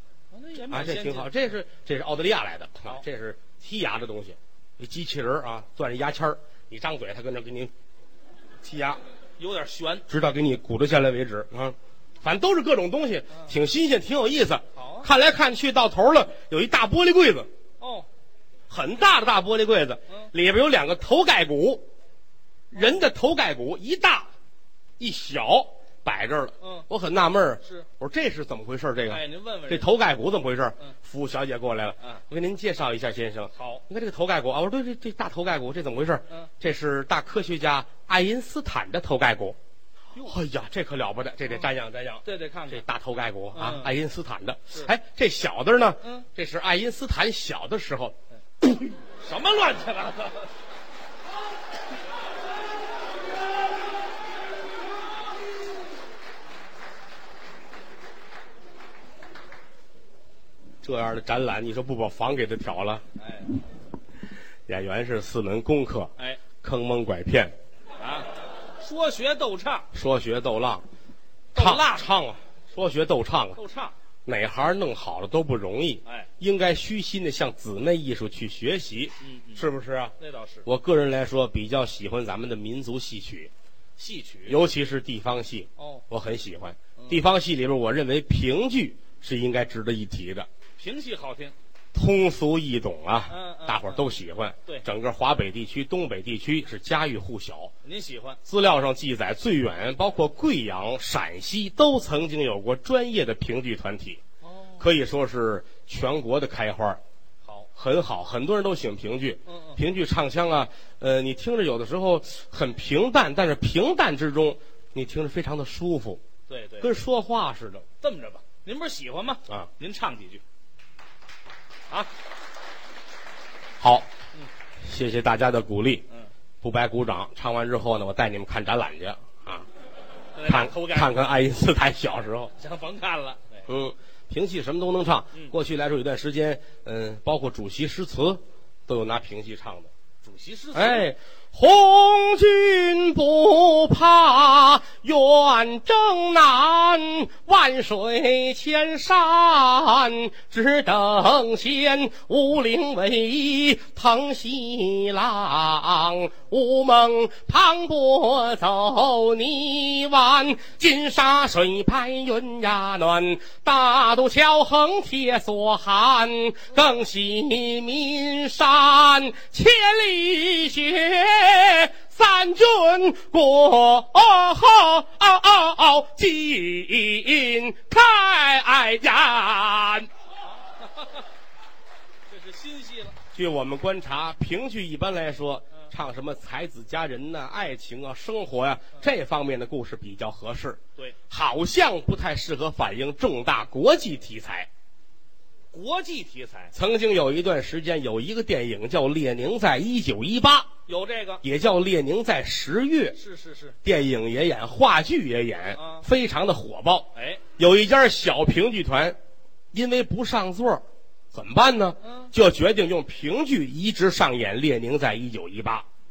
那也啊，蛮这先进挺好。，这是这是澳大利亚来的啊好，这是剔牙的东西，一机器人儿啊，攥着牙签儿，你张嘴，他跟着给你剔牙，有点悬，直到给你鼓捣下来为止啊。反正都是各种东西，嗯挺新鲜，挺有意思。好啊，看来看去到头了，有一大玻璃柜子，哦，很大的大玻璃柜子嗯，里边有两个头盖骨，人的头盖骨一大一小摆这儿了。嗯我很纳闷儿，是，我说这是怎么回事？这个哎，您问问这人家头盖骨怎么回事嗯？服务小姐过来了嗯，我给您介绍一下，先生。好，你看这个头盖骨啊，我说对，这这大头盖骨这怎么回事嗯？这是大科学家爱因斯坦的头盖骨哟。哎呀，这可了不得，这得瞻仰瞻仰。这得看这看，大头盖骨啊嗯，爱因斯坦的是。哎，这小的呢？嗯，这是爱因斯坦小的时候，什么乱七八糟，这样的展览，你说不把房给他挑了？哎，演员是四门功课：哎，坑蒙拐骗、啊，说学逗唱，说学逗浪、逗唱浪唱啊，说学逗唱啊，逗唱，哪行弄好了都不容易。哎，应该虚心的向姊妹艺术去学习，嗯嗯，是不是啊？那倒是，我个人来说，比较喜欢咱们的民族戏曲，戏曲，尤其是地方戏，哦，我很喜欢。嗯地方戏里边，我认为评剧是应该值得一提的。评戏好听，通俗易懂啊，嗯嗯大伙儿都喜欢。对整个华北地区、东北地区是家喻户晓。您喜欢，资料上记载，最远包括贵阳、陕西都曾经有过专业的评剧团体，哦，可以说是全国的开花儿，好，很好。很多人都喜欢评剧，嗯嗯哦评剧唱腔啊，呃，你听着有的时候很平淡，但是平淡之中，你听着非常的舒服，对对，跟说话似的这么着吧，您不是喜欢吗？啊。您唱几句，啊，好，谢谢大家的鼓励，嗯，不白鼓掌。唱完之后呢，我带你们看展览去啊，看看头盖看看爱因斯坦小时候。行，甭看了，哎对嗯，评戏什么都能唱。嗯过去来说有段时间，嗯，包括主席诗词，都有拿评戏唱的。主席诗词，，哎，红军不怕远征难，万水千山只等闲。五岭逶迤腾西浪，吴梦磅礴走泥湾。金沙水拍云呀暖，大渡桥横铁索寒，更喜岷山千里雪。三军过后尽开宴。 这是新戏了。据我们观察，评剧一般来说，唱什么才子佳人呐、爱情啊、生活呀、这方面的故事比较合适，对，好像不太适合反映重大国际题材。国际题材曾经有一段时间，有一个电影叫《列宁在一九一八》，有这个，也叫《列宁在十月》，是是是，电影也演，话剧也演啊，非常的火爆。哎，有一家小评剧团，因为不上座，怎么办呢嗯？就决定用评剧移植上演《列宁在一九一八》，